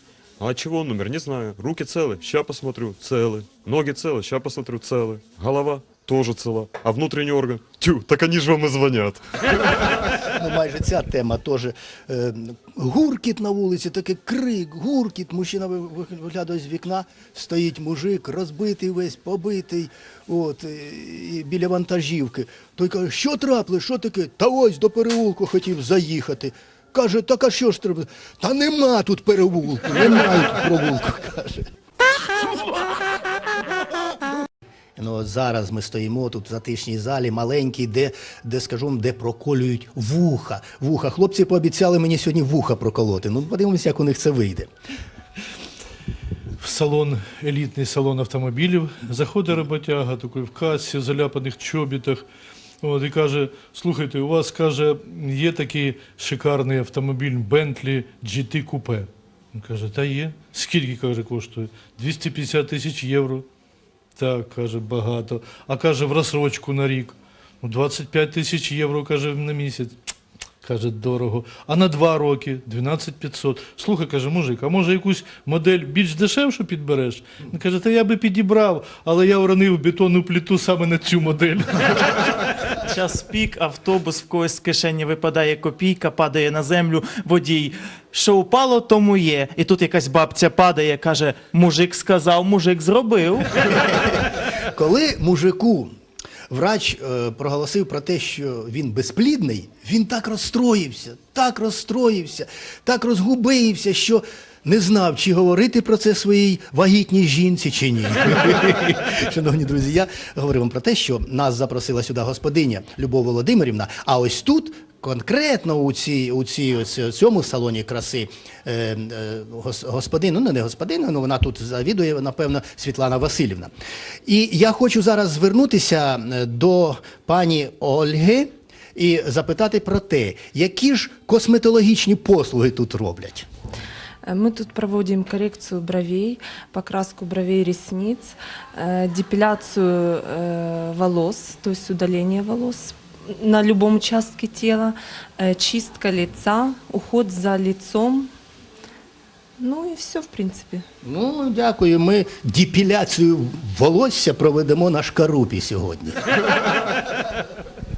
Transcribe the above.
А от чего он умер, не знаю. Руки целы, ща посмотрю, целы. Ноги целы, ща посмотрю, целы. Голова тоже цела. А внутренний орган? Тю, так они же вам и звонят. Ну, майже ця тема теж. Е, гуркіт на вулиці, такий крик, гуркіт. Мужчина ви- ви- виглядає з вікна, стоїть мужик, розбитий весь, побитий, от, е, і біля вантажівки. Той каже, що трапилось, що таке? Та ось до переулку хотів заїхати. Каже, так а що ж треба? Та нема тут переулку, немає тут провулку, каже. Ну, зараз ми стоїмо тут в затишній залі, маленькій, де, де скажу де проколюють вуха. Вуха. Хлопці пообіцяли мені сьогодні вуха проколоти. Ну, подивимося, як у них це вийде. В салон, елітний салон автомобілів, заходить роботяга такий в касі, в заляпаних чобітах. От, і каже: слухайте, у вас каже, є такий шикарний автомобіль Bentley GT Coupe. Він каже, та є. Скільки каже, коштує? 250 тисяч євро. Так, каже, багато. А каже, в розсрочку на рік. Ну, 25 тисяч євро, каже, на місяць. Каже, дорого. А на два роки 12 500. Слухай, каже, мужик, а може якусь модель більш дешевшу підбереш? Каже, та я би підібрав, але я уронив бетонну пліту саме на цю модель. Час пік, автобус в когось з кишені випадає копійка, падає на землю, водій. Що упало, тому є. І тут якась бабця падає, каже: мужик сказав, мужик зробив. Коли мужику врач е, проголосив про те, що він безплідний, він так розстроївся, так розстроївся, так розгубився, що не знав, чи говорити про це своїй вагітній жінці чи ні. Шановні друзі, я говорив вам про те, що нас запросила сюди господиня Любов Володимирівна, а ось тут. Конкретно у, цій, у, цій, ось цьому салоні краси е, е, гос- господин, ну не господин, ну вона тут завідує, напевно, Світлана Васильівна. І я хочу зараз звернутися е, до пані Ольги і запитати про те, які ж косметологічні послуги тут роблять. Э, мы тут проводим коррекцию бровей, покраску бровей ресниц, э, депиляцию э, волос, то есть удаление волос на любом участке тела, чистка лица, уход за лицом. Ну і все, в принципі. Ну, дякую. Ми депіляцію волосся проведемо на шкарупі сьогодні.